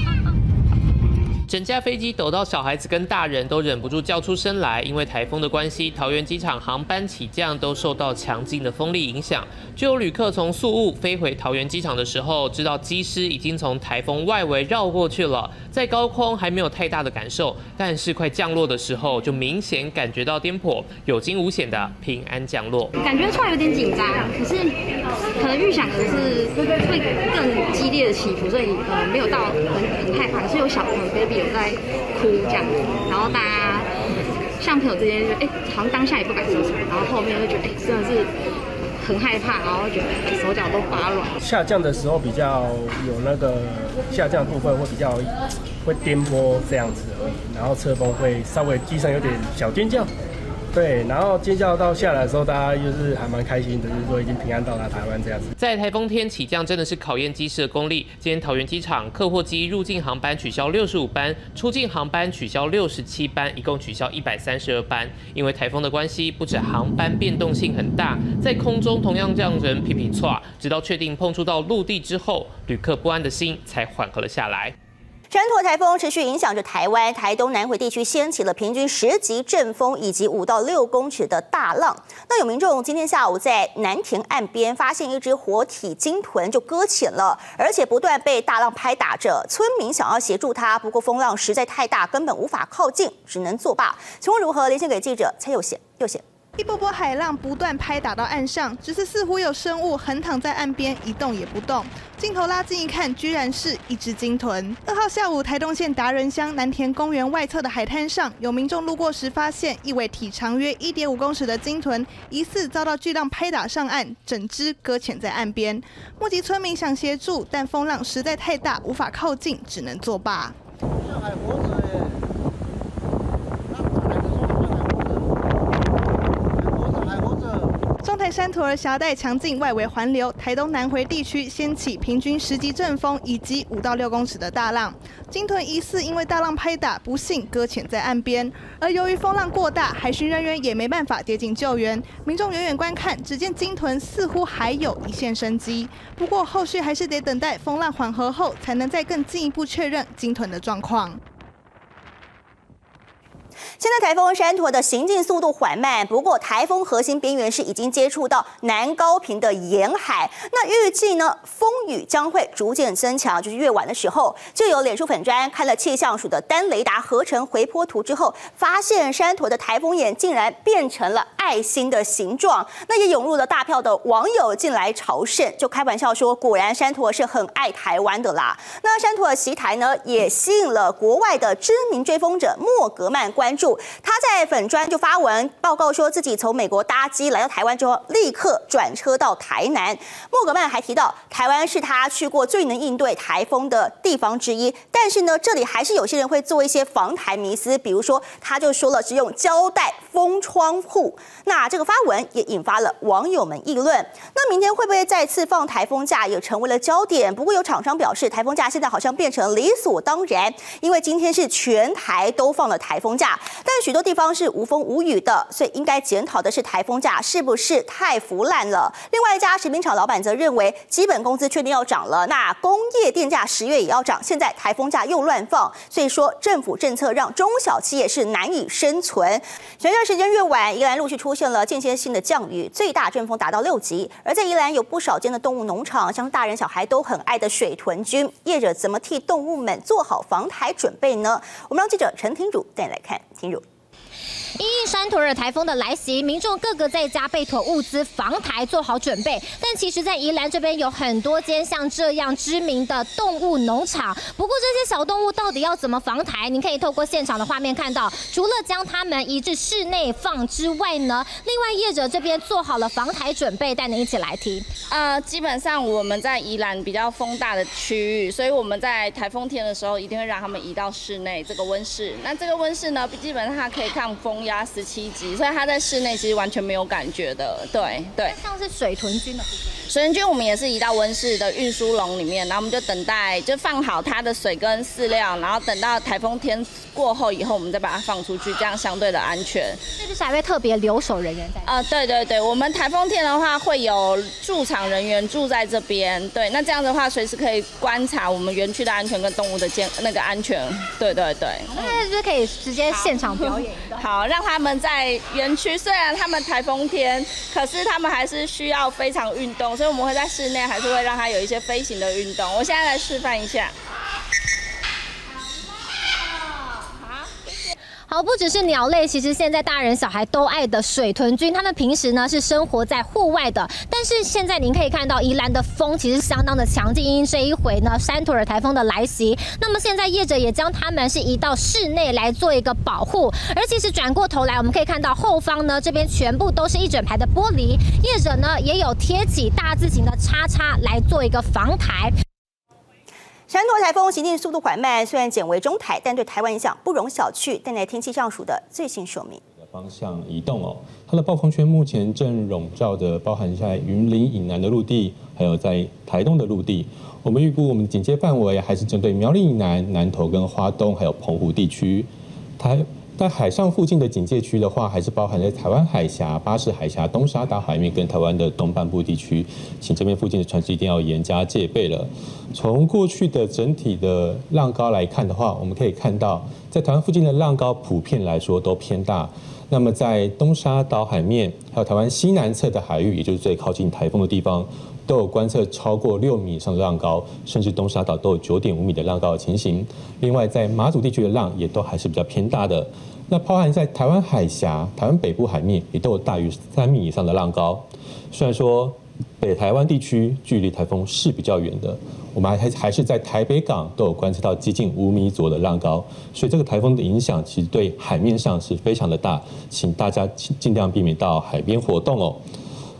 整架飞机抖到小孩子跟大人都忍不住叫出声来，因为台风的关系，桃园机场航班起降都受到强劲的风力影响。就有旅客从宿务飞回桃园机场的时候，知道机师已经从台风外围绕过去了，在高空还没有太大的感受，但是快降落的时候就明显感觉到颠簸，有惊无险的平安降落。感觉出来有点紧张，可是可能预想的是会更激烈的起伏，所以呃没有到很很害怕，可是有小朋友 baby。有在哭这样，然后大家像朋友之间就哎，好像当下也不敢说什么，然后后面就觉得哎，真的是很害怕，然后觉得手脚都发软。下降的时候比较有那个下降部分会比较会颠簸这样子而已，然后车风会稍微机上有点小尖叫。对，然后尖叫到下来的时候，大家就是还蛮开心的，就是说已经平安到达台湾这样子。在台风天起降真的是考验机师的功力。今天桃园机场客货机入境航班取消六十五班，出境航班取消六十七班，一共取消一百三十二班。因为台风的关系，不止航班变动性很大，在空中同样让人皮皮错，直到确定碰触到陆地之后，旅客不安的心才缓和了下来。山陀台风持续影响着台湾台东南回地区，掀起了平均十级阵风以及五到六公尺的大浪。那有民众今天下午在南田岸边发现一只活体鲸豚，就搁浅了，而且不断被大浪拍打着。村民想要协助它，不过风浪实在太大，根本无法靠近，只能作罢。情况如何？连线给记者蔡佑贤，佑贤。一波波海浪不断拍打到岸上，只是似乎有生物横躺在岸边，一动也不动。镜头拉近一看，居然是一只鲸豚。二号下午，台东县达人乡南田公园外侧的海滩上，有民众路过时发现一尾体长约一点五公尺的鲸豚，疑似遭到巨浪拍打上岸，整只搁浅在岸边。目击村民想协助，但风浪实在太大，无法靠近，只能作罢。台山土儿狭带强劲外围环流，台东南回地区掀起平均十级阵风以及五到六公尺的大浪。鲸豚疑似因为大浪拍打，不幸搁浅在岸边。而由于风浪过大，海巡人员也没办法接近救援。民众远远观看，只见鲸豚似乎还有一线生机。不过后续还是得等待风浪缓和后，才能再更进一步确认鲸豚的状况。现在台风山陀的行进速度缓慢，不过台风核心边缘是已经接触到南高平的沿海。那预计呢，风雨将会逐渐增强，就是越晚的时候，就有脸书粉砖看了气象署的单雷达合成回波图之后，发现山陀的台风眼竟然变成了爱心的形状。那也涌入了大票的网友进来朝圣，就开玩笑说，果然山陀是很爱台湾的啦。那山陀的席台呢，也吸引了国外的知名追风者莫格曼关注。他在粉专就发文报告说自己从美国搭机来到台湾之后，立刻转车到台南。莫格曼还提到，台湾是他去过最能应对台风的地方之一。但是呢，这里还是有些人会做一些防台迷思，比如说他就说了是用胶带封窗户。那这个发文也引发了网友们议论。那明天会不会再次放台风假，也成为了焦点。不过有厂商表示，台风假现在好像变成理所当然，因为今天是全台都放了台风假。但许多地方是无风无雨的，所以应该检讨的是台风假是不是太腐烂了。另外一家食品厂老板则认为，基本工资确定要涨了，那工业电价十月也要涨，现在台风假又乱放，所以说政府政策让中小企业是难以生存。随着时间越晚，宜兰陆续出现了间歇性的降雨，最大阵风达到六级。而在宜兰有不少间的动物农场，像大人小孩都很爱的水豚君，业者怎么替动物们做好防台准备呢？我们让记者陈庭儒带你来看。因应山土尔台风的来袭，民众个个在家备妥物资防台，做好准备。但其实，在宜兰这边有很多间像这样知名的动物农场。不过，这些小动物到底要怎么防台？您可以透过现场的画面看到，除了将它们移至室内放之外呢，另外业者这边做好了防台准备，带您一起来听。呃，基本上我们在宜兰比较风大的区域，所以我们在台风天的时候一定会让他们移到室内这个温室。那这个温室呢，基本上它可以抗风。压十七级，所以它在室内其实完全没有感觉的。对对，像是水豚菌的部分。水豚菌我们也是移到温室的运输笼里面，然后我们就等待，就放好它的水跟饲料，然后等到台风天过后以后，我们再把它放出去，这样相对的安全。那就是还会特别留守人员在？呃，对对对，我们台风天的话会有驻场人员住在这边，对，那这样的话随时可以观察我们园区的安全跟动物的健那个安全。对对对，那是不是可以直接现场表演？好，让他们在园区，虽然他们台风天，可是他们还是需要非常运动，所以我们会在室内还是会让他有一些飞行的运动。我现在来示范一下。好，不只是鸟类，其实现在大人小孩都爱的水豚菌，它们平时呢是生活在户外的。但是现在您可以看到，宜兰的风其实相当的强劲，因这一回呢山图尔台风的来袭。那么现在业者也将它们是移到室内来做一个保护。而其实转过头来，我们可以看到后方呢这边全部都是一整排的玻璃，业者呢也有贴起大字型的叉叉来做一个防台。山托台风行进速度缓慢，虽然减为中台，但对台湾影响不容小觑。带来天气上署的最新说明。方向移动哦，它的暴风圈目前正笼罩着包含在云林以南的陆地，还有在台东的陆地。我们预估我们警戒范围还是针对苗栗以南、南投跟花东，还有澎湖地区。台在海上附近的警戒区的话，还是包含在台湾海峡、巴士海峡、东沙岛海面跟台湾的东半部地区，请这边附近的船只一定要严加戒备了。从过去的整体的浪高来看的话，我们可以看到，在台湾附近的浪高普遍来说都偏大。那么在东沙岛海面，还有台湾西南侧的海域，也就是最靠近台风的地方，都有观测超过六米以上的浪高，甚至东沙岛都有九点五米的浪高的情形。另外，在马祖地区的浪也都还是比较偏大的。那包含在台湾海峡、台湾北部海面，也都有大于三米以上的浪高。虽然说北台湾地区距离台风是比较远的，我们还还是在台北港都有观测到接近五米左右的浪高，所以这个台风的影响其实对海面上是非常的大，请大家尽量避免到海边活动哦。